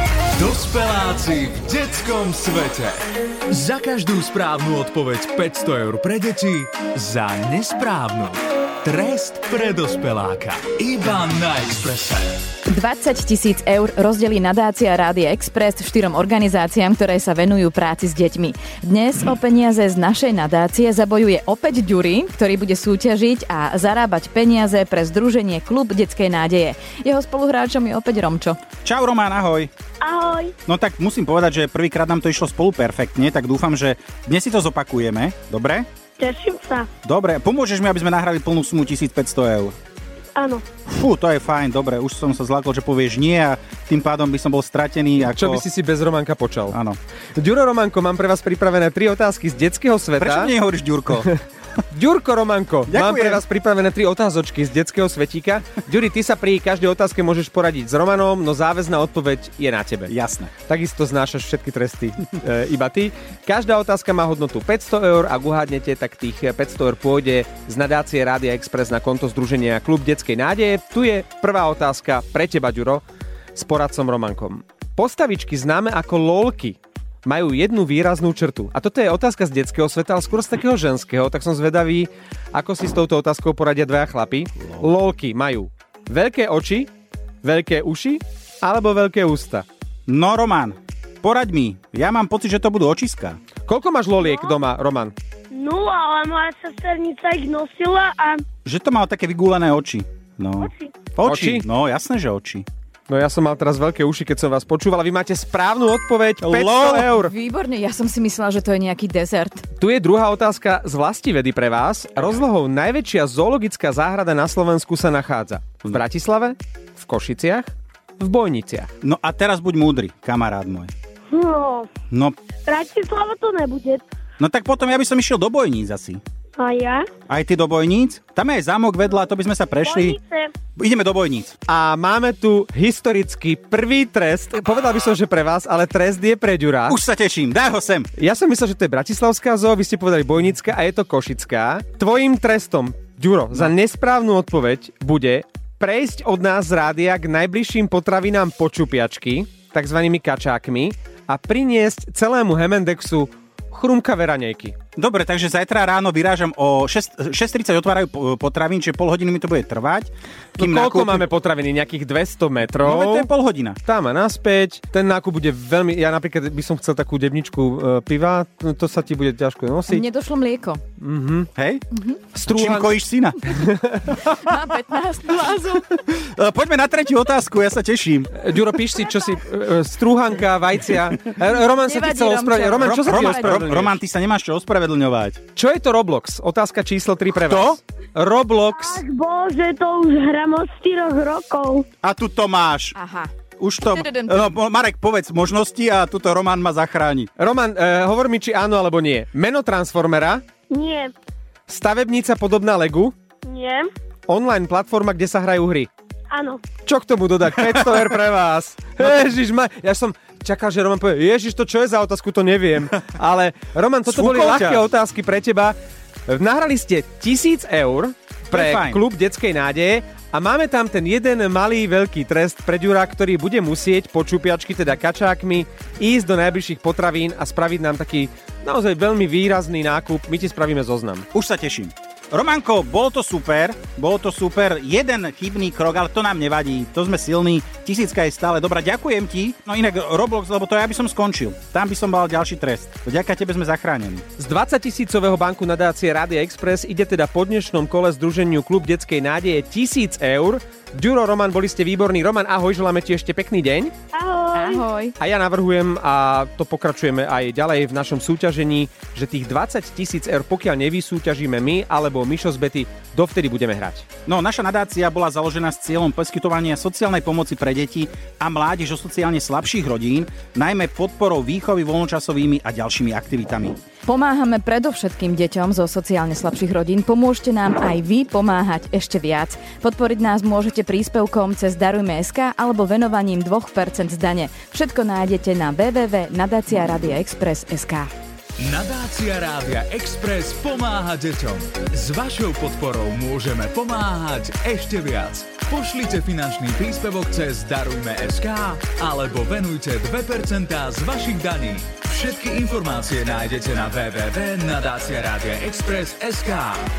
Dospeláci v detskom svete. Za každú správnu odpoveď 500 eur pre deti, za nesprávnu. Trest pre dospeláka. Iba na Expresse. 20 tisíc eur rozdelí nadácia Rádia Express štyrom organizáciám, ktoré sa venujú práci s deťmi. Dnes o peniaze z našej nadácie zabojuje opäť Ďuri, ktorý bude súťažiť a zarábať peniaze pre združenie Klub detskej nádeje. Jeho spoluhráčom je opäť Romčo. Čau Román, ahoj. Ahoj, No tak musím povedať, že prvýkrát nám to išlo spolu perfektne, tak dúfam, že dnes si to zopakujeme. Dobre? teším sa. Dobre, pomôžeš mi, aby sme nahrali plnú sumu 1500 eur. Áno, Fú, to je fajn, dobre, už som sa zlakol, že povieš nie a tým pádom by som bol stratený ako... Čo by si si bez Romanka počal? Áno. Ďuro Romanko, mám pre vás pripravené tri otázky z detského Prečo sveta. mi nehovoríš Ďurko? Ďurko Romanko, Ďakujem. mám pre vás pripravené tri otázočky z detského svetíka. Ďuri, ty sa pri každej otázke môžeš poradiť s Romanom, no záväzná odpoveď je na tebe. Jasné. Takisto znášaš všetky tresty e, iba ty. Každá otázka má hodnotu 500 eur. Ak uhádnete, tak tých 500 eur pôjde z nadácie Rádia Express na konto Združenia Klub detskej nádeje. Tu je prvá otázka pre teba, Ďuro, s poradcom Romankom. Postavičky známe ako lolky majú jednu výraznú črtu. A toto je otázka z detského sveta, ale skôr z takého ženského, tak som zvedavý, ako si s touto otázkou poradia dvaja chlapi. Lolky majú veľké oči, veľké uši alebo veľké ústa. No Román, poraď mi, ja mám pocit, že to budú očiska. Koľko máš loliek doma, Roman? no ale moja sesternica ich nosila a Že to mal také vygúlené oči. No. Oči. Oči? Oči? No, jasné, že oči. No ja som mal teraz veľké uši, keď som vás počúval. a Vy máte správnu odpoveď, 500 Lol. eur. Výborne, ja som si myslela, že to je nejaký dezert. Tu je druhá otázka z vlastivedy pre vás. Rozlohou najväčšia zoologická záhrada na Slovensku sa nachádza v Bratislave, v Košiciach, v Bojniciach. No a teraz buď múdry, kamarát môj. no, No, Bratislava to nebude. no tak potom ja by som išiel do Bojníc asi. A ja? Aj ty do Bojníc? Tam je aj zámok vedľa, to by sme sa prešli. Bojnice. Ideme do Bojníc. A máme tu historicky prvý trest. Povedal by som, že pre vás, ale trest je pre Ďura. Už sa teším, daj ho sem. Ja som myslel, že to je Bratislavská zoo, vy ste povedali Bojnická a je to Košická. Tvojim trestom, Ďuro, No. za nesprávnu odpoveď bude prejsť od nás z rádia k najbližším potravinám počupiačky, takzvanými kačákmi, a priniesť celému Hemendexu chrumkavé No ranejky. Dobre, takže zajtra ráno vyrážam o 6, 6.30 otvárajú po- potravín, čiže pol hodiny mi to bude trvať. No, koľko nakúpim- máme potraviny? Nejakých 200 metrov? No, veď to je pol hodina. tam a naspäť. Ten nákup bude veľmi... Ja napríklad by som chcel takú debničku e, piva, no to sa ti bude ťažko nosiť. Mne došlo mlieko. Hej? Mhm. Čím Strúhan, kojíš syna? Mám 15 blázov. E, Poďme na tretiu otázku, ja sa teším. Ďuro, píš si, čo si... e, e, Strúhanka, vajcia. E, Roman sa ti Nevadí, chcel Romčo. ospravedlniť. Roman, čo sa ti Roman, ospravedlňuješ? Roman, ty sa nemáš čo ospravedlňovať. Čo je to Roblox? Otázka číslo 3 pre Kto? vás. Roblox. Ach bože, to už hram od 4 rokov. A tu to máš. Aha. Už to... Tududum. No, po- Marek, povedz možnosti a tuto Roman ma zachráni. Roman, e, hovor mi, či áno alebo nie. Meno Transformera, Nie, stavebnica podobná Legu, nie, online platforma, kde sa hrajú hry. áno. Čo k tomu dodať? 500 eur pre vás. Ježiš, ma... ja som čakal, že Roman povie, Ježiš, to čo je za otázku, to neviem. Ale Roman, toto boli Sfúkol ľahké ťa. otázky pre teba. Nahrali ste 1000 eur To pre je fajn. klub detskej nádeje a máme tam ten jeden malý veľký trest pre Ďura, ktorý bude musieť po čupiačky, teda kačákmi, ísť do najbližších potravín a spraviť nám taký naozaj veľmi výrazný nákup. My ti spravíme zoznam. Už sa teším. Romanko, bolo to super, bolo to super, jeden chybný krok, ale to nám nevadí, to sme silní, tisícka je stále dobrá, ďakujem ti, no inak Roblox, lebo to ja by som skončil, tam by som mal ďalší trest, vďaka tebe sme zachránení. Z 20 tisícového banku nadácie Rádia Express ide teda po dnešnom kole združeniu Klub detskej nádeje 1000 eur. Ďuro, Roman, boli ste výborní. Roman, ahoj, želáme ti ešte pekný deň. Ahoj. Ahoj. A ja navrhujem, a to pokračujeme aj ďalej v našom súťažení, že tých 20 tisíc eur, pokiaľ nevysúťažíme my alebo Mišo z Bety, dovtedy budeme hrať. No, naša nadácia bola založená s cieľom poskytovania sociálnej pomoci pre deti a mládež zo sociálne slabších rodín, najmä podporou výchovy voľnočasovými a ďalšími aktivitami. Pomáhame predovšetkým deťom zo sociálne slabších rodín. Pomôžte nám aj vy pomáhať ešte viac. Podporiť nás môžete príspevkom cez Darujme.sk alebo venovaním 2% z dane. Všetko nájdete na www.nadaciaradiaexpress.sk. Nadácia Rádia Express pomáha deťom. S vašou podporou môžeme pomáhať ešte viac. Pošlite finančný príspevok cez Darujme.sk alebo venujte 2% z vašich daní. Všetky informácie nájdete na www.nadáciaradiaexpress.sk